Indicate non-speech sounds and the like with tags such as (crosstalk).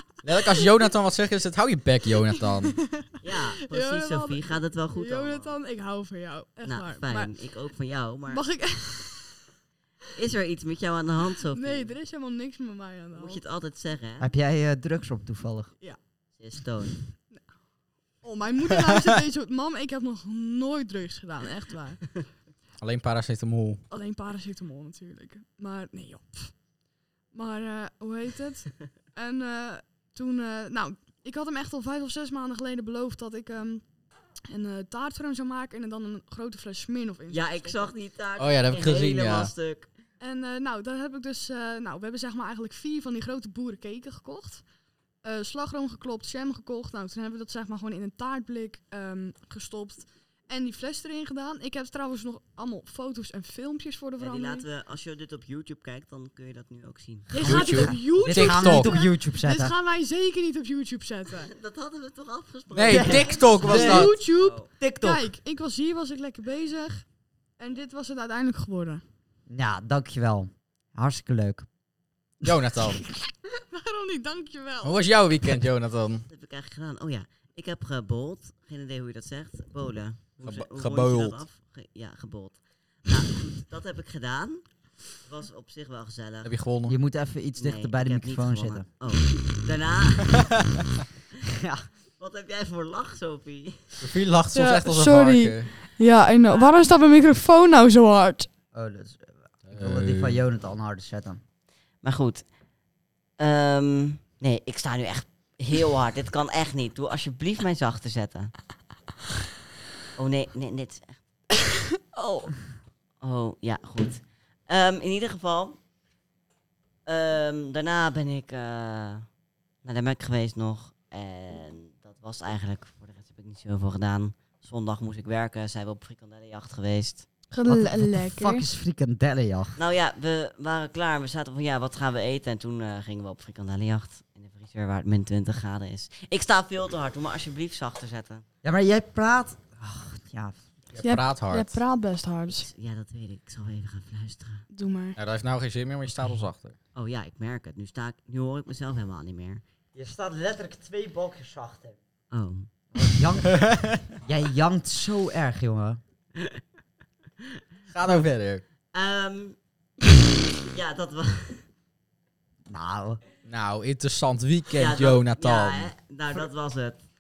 Letterlijk, als Jonathan wat zegt, is het hou je bek, Jonathan. Ja, precies, Jonathan, Sophie. Gaat het wel goed allemaal? Jonathan, ik hou van jou. Echt Nou, waar. fijn. Maar Ik ook van jou. Maar mag ik... is er iets met jou aan de hand, Sophie? (laughs) Nee, er is helemaal niks met mij aan de hand. Moet je het altijd zeggen, hè? Heb jij eh, drugs op toevallig? Ze is Teun. Oh, mijn moeder (laughs) luistert deze... Mam, ik heb nog nooit drugs gedaan. Echt waar. Alleen paracetamol. Alleen paracetamol natuurlijk. Maar nee joh. pff. Maar eh, hoe heet (laughs) het? en eh, toen, eh, nou, ik had hem echt al vijf of zes maanden geleden beloofd dat ik ehm, een eh, taart voor hem zou maken en er dan een grote fles Smirnoff in. Ja, zou ik stoppen. zag die taart. Oh ja, dat heb ik gezien, Helemaal ja. stuk. En eh, nou, daar heb ik dus, eh, nou, we hebben zeg maar eigenlijk vier van die grote boerenkeken gekocht. Eh, slagroom geklopt, jam gekocht. Nou, toen hebben we dat zeg maar gewoon in een taartblik ehm, gestopt. En die fles erin gedaan. Ik heb trouwens nog allemaal foto's en filmpjes voor de Ja, die verandering. laten we, als je dit op YouTube kijkt, dan kun je dat nu ook zien. Dit gaat YouTube. op YouTube Dit gaan we niet TikTok. op YouTube Dit zetten. gaan wij zeker niet op YouTube zetten. Dat hadden we toch afgesproken? Nee, TikTok was Nee. dat. YouTube. Oh. TikTok. Kijk, ik was hier, was ik lekker bezig. En dit was het uiteindelijk geworden. (laughs) Ja, dankjewel. Hartstikke leuk. (laughs) Jonathan. Waarom niet? Dankjewel. Hoe was jouw weekend, Jonathan? Wat heb ik eigenlijk gedaan? Oh ja, ik heb gebold. Geen idee hoe je dat zegt. Bolen. Hoe Gebo- ze- hoe gebold. rond je dat af? Ge- ja, gebold. Nou, goed, dat heb ik gedaan. Was op zich wel gezellig. Heb je gewonnen? Je moet even iets dichter bij de microfoon zitten. Oh, daarna... (laughs) Ja. Wat heb jij voor lach, Sophie? Sophie lacht soms Ja, echt als een sorry. varken. Ja, en eh, waarom staat mijn microfoon nou zo hard? Oh, dat is, ik Eh, wil dat die van Jonathan harder zetten. Maar goed. Ehm, nee, ik sta nu echt heel hard. Dit kan echt niet. Doe alsjeblieft mij zachter zetten. Oh nee, nee, dit is echt... Oh. Oh, ja, goed. Ehm, in ieder geval. ehm, daarna ben ik eh, naar de Mac geweest nog. En dat was het eigenlijk. Voor de rest heb ik niet zoveel gedaan. Zondag moest ik werken. Zijn we op frikandellenjacht geweest. Wat, wat de fuck is frikandellenjacht? Nou ja, we waren klaar. en We zaten van ja, wat gaan we eten? En toen eh, gingen we op frikandellenjacht in de vriezer waar het min 20 graden is. Ik sta veel te hard. Doe me alsjeblieft zachter zetten. Ja, maar jij praat... Ach, ja. Je praat hard. praat best hard. dus Ja, dat weet ik. Ik zal even gaan fluisteren. Doe maar. Ja, dat heeft nou geen zin meer, want je staat ons achter. Oh ja, ik merk het. Nu, sta ik, nu hoor ik mezelf helemaal niet meer. Je staat letterlijk twee balkjes achter. Oh. (laughs) jij jankt zo erg, jongen. Ga nou verder. Ehm, (laughs) ja, dat was. Nou, Nou, interessant weekend, ja, dat- Jonathan. Ja, hè. nou, dat was het.